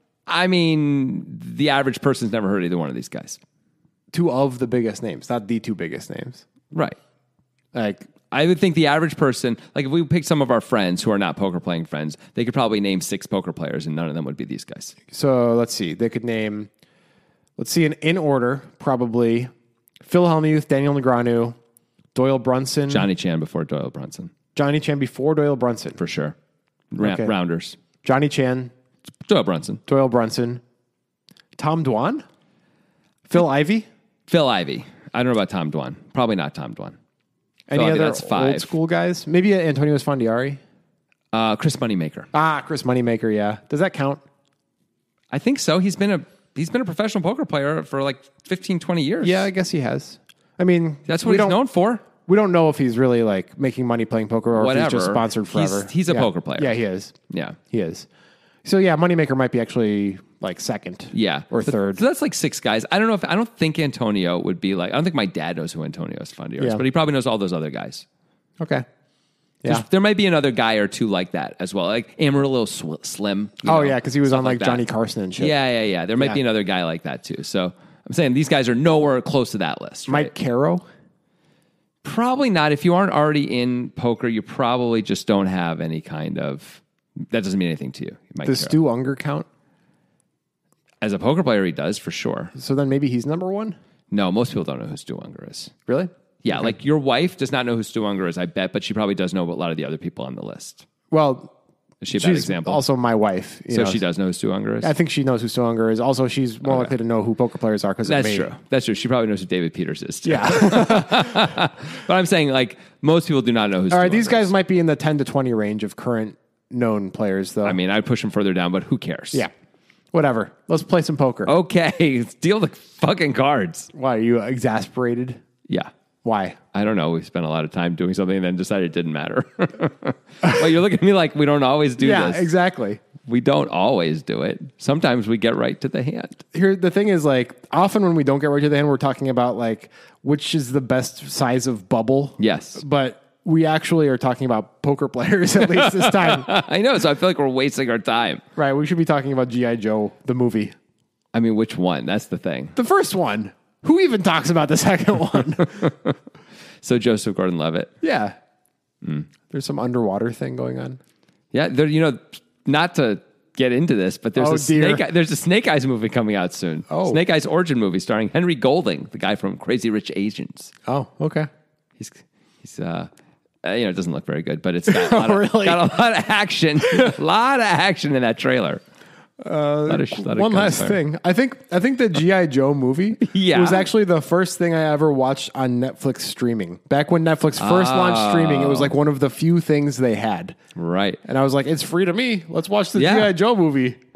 I mean, the average person's never heard either one of these guys. Two of the biggest names, not the two biggest names. Right. Like I would think the average person, like if we pick some of our friends who are not poker playing friends, they could probably name six poker players and none of them would be these guys. so, let's see. They could name. Let's see, in in order, probably Phil Hellmuth, Daniel Negreanu, Doyle Brunson, Johnny Chan before Doyle Brunson, Johnny Chan before Doyle Brunson, for sure. Ra- Okay. Rounders. Johnny Chan, Doyle Brunson. Doyle Brunson, Tom Dwan, Phil Ivy. Phil Ivy. I don't know about Tom Dwan. Probably not Tom Dwan. Any Phil Ivey, other that's five. old school guys? Maybe Antonio Sfondiari. Uh, Chris Moneymaker. Ah, Chris Moneymaker. Yeah, does that count? I think so. He's been a he's been a professional poker player for like 15, 20 years. Yeah, I guess he has. I mean, That's what we he's don't, known for. We don't know if he's really like making money playing poker or if he's just Whatever. sponsored He's- forever. he's a Yeah. poker player. Yeah, he is. Yeah. He is. So yeah, Moneymaker might be actually like second. Yeah. or So- third. So that's like six guys. I don't know if I don't think Antonio would be like I don't think my dad knows who Antonio Esfandiar is, Yeah. but he probably knows all those other guys. okay. There's- Yeah. There might be another guy or two like that as well. Like Amarillo Sw- Slim. you Oh know, yeah, because he was stuff on like, that. Johnny Carson and shit. Yeah, yeah, yeah. There might Yeah. be another guy like that too. So I'm saying these guys are nowhere close to that list. right? Mike Caro. Probably not. If you aren't already in poker, you probably just don't have any kind of. That doesn't mean anything to you. Mike Does Carroll. Stu Unger count? As a poker player, he does for sure. So then maybe he's number one. No, most people don't know who Stu Unger is. Really? Yeah, like your wife does not know who Stu Unger is, I bet, but she probably does know a lot of the other people on the list. Well, Is she a bad she's example? also my wife. you so know, she does know who Stu Unger is? I think she knows who Stu Unger is. Also, she's more likely to know who poker players are because That's me. true. That's true. She probably knows who David Peters is. Too. Yeah. But I'm saying, like, most people do not know who Stu All right, these Unger is. guys might be in the 10 to 20 range of current known players, though. I mean, I'd push him further down, but who cares? yeah. Whatever. Let's play some poker. Oh. Okay, steal the fucking cards. Why are you exasperated? Yeah. Why? I don't know. We spent a lot of time doing something and then decided it didn't matter. well, you're looking at me like we don't always do yeah, this. exactly. We don't always do it. Sometimes we get right to the hand. Here, the thing is, like, often when we don't get right to the end, we're talking about like which is the best size of bubble. Yes. but we actually are talking about poker players at least this time, I know. So I feel like we're wasting our time. right? We should be talking about GI Joe the movie, I mean, which one? That's the thing. the first one. Who even talks about the second one? So Joseph Gordon Levitt. yeah, Hmm. there's some underwater thing going on. Yeah, there, you know, not to get into this, but there's Oh, a dear. snake. Eye- There's a Snake Eyes movie coming out soon. Oh. Snake Eyes origin movie starring Henry Golding, the guy from Crazy Rich Asians. Oh, okay. He's he's uh, uh, you know, it doesn't look very good, but it's got a lot of, Really? got a lot of action, a lot of action in that trailer. Uh, One last thing. I think I think the GI Joe movie Yeah. was actually the first thing I ever watched on Netflix streaming. Back when Netflix first launched Ah. streaming, it was like one of the few things they had. Right. And I was like, it's free to me. Let's watch the Yeah. GI Joe movie.